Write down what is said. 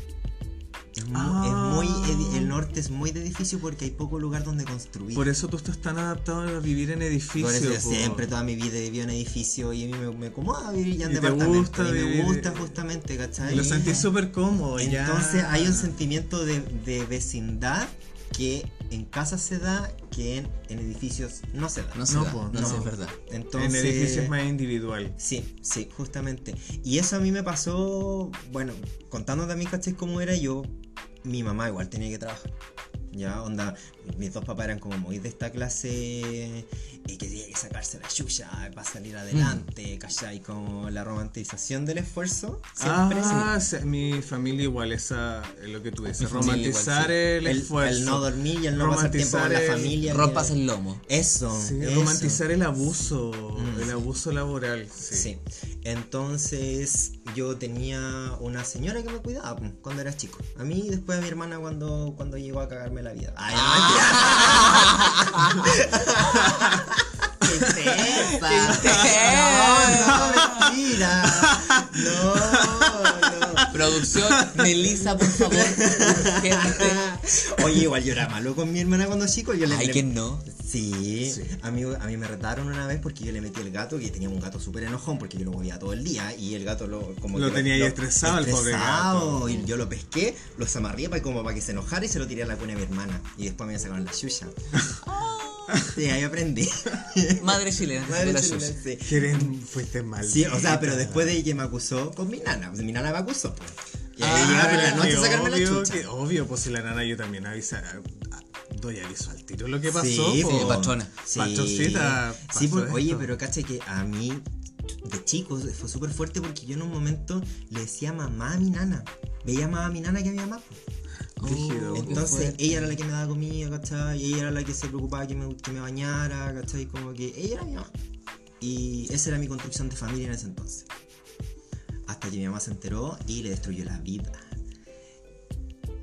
Es mu- Ah. es muy edi- el norte es muy de edificio porque hay poco lugar donde construir. Por eso tú estás tan adaptado a vivir en edificio. Por eso yo po. siempre toda mi vida vivía en edificio y a mí me, me acomoda vivir ya en Y te departamento. gusta y me vivir- gusta justamente, ¿cachai? Lo sentí súper cómodo. ya. Entonces hay un sentimiento de, de vecindad que en casa se da, que en, en edificios no se da. No sé, No, da, po, no, sé, no. es verdad. Entonces, En edificios más individual. Sí, sí, justamente. Y eso a mí me pasó, bueno, contando también, ¿cachai? cómo era yo, mi mamá igual tenía que trabajar. Ya, onda, mis dos papás eran como muy de esta clase y que tenía que sacarse la chucha para salir adelante, Mm. ¿cachai? Como la romantización del esfuerzo. Siempre, sí. ah, se- mi familia igual esa es lo que tú dices, Mi familia romantizar igual, sí. el, el, esfuerzo. el no dormir y el no pasar tiempo con la Romantizar el- familia. ni Rompas el- el lomo. Eso, Sí, eso. romantizar el abuso, Mm. el abuso laboral. Sí. Sí. Entonces yo tenía una señora que me cuidaba pues, cuando era chico. A mí y después a mi hermana cuando, cuando llegó a cagarme la vida. Ay, no, mentira. ¡Qué intensa! No, no, mentira. No, no. Producción, Melissa, por favor. urgente. Oye, igual yo era malo con mi hermana cuando chico. Yo le, Ay, le- que no. Sí, Sí. A, mí, a mí me retaron una vez porque yo le metí el gato, que tenía un gato súper enojón porque yo lo movía todo el día y el gato lo como Lo que tenía ahí estresado, el pobre gato. Y yo lo pesqué, lo zamarré para, como para que se enojara y se lo tiré a la cuna de mi hermana. Y después me sacaron la chucha. sí, ahí aprendí. Madre chilena. Madre la chilena, suya. sí. Quieren, fuiste mal. Sí, o sea, pero después de que me acusó con mi nana, pues mi nana me acusó. pues. Y ahí Ah, llegaron en la pero noche a que sacarme la obvio chucha. que- obvio, pues si la nana yo también avisa, ah, doy aviso al tiro lo que pasó. Sí, po. sí, patrona. Patroncita, Sí, pasó por- oye, esto. pero caché que a mí de chico fue súper fuerte porque yo en un momento le decía mamá a mi nana. Veía más a mi nana que a mi mamá. pues. Brígido. Oh, qué Entonces fuerte. ella era la que me daba comida, ¿cachai? Ella era la que se preocupaba que me, que me bañara, ¿cachai? Como que ella era mi mamá. Y esa era mi construcción de familia en ese entonces. Hasta que mi mamá se enteró y le destruyó la vida.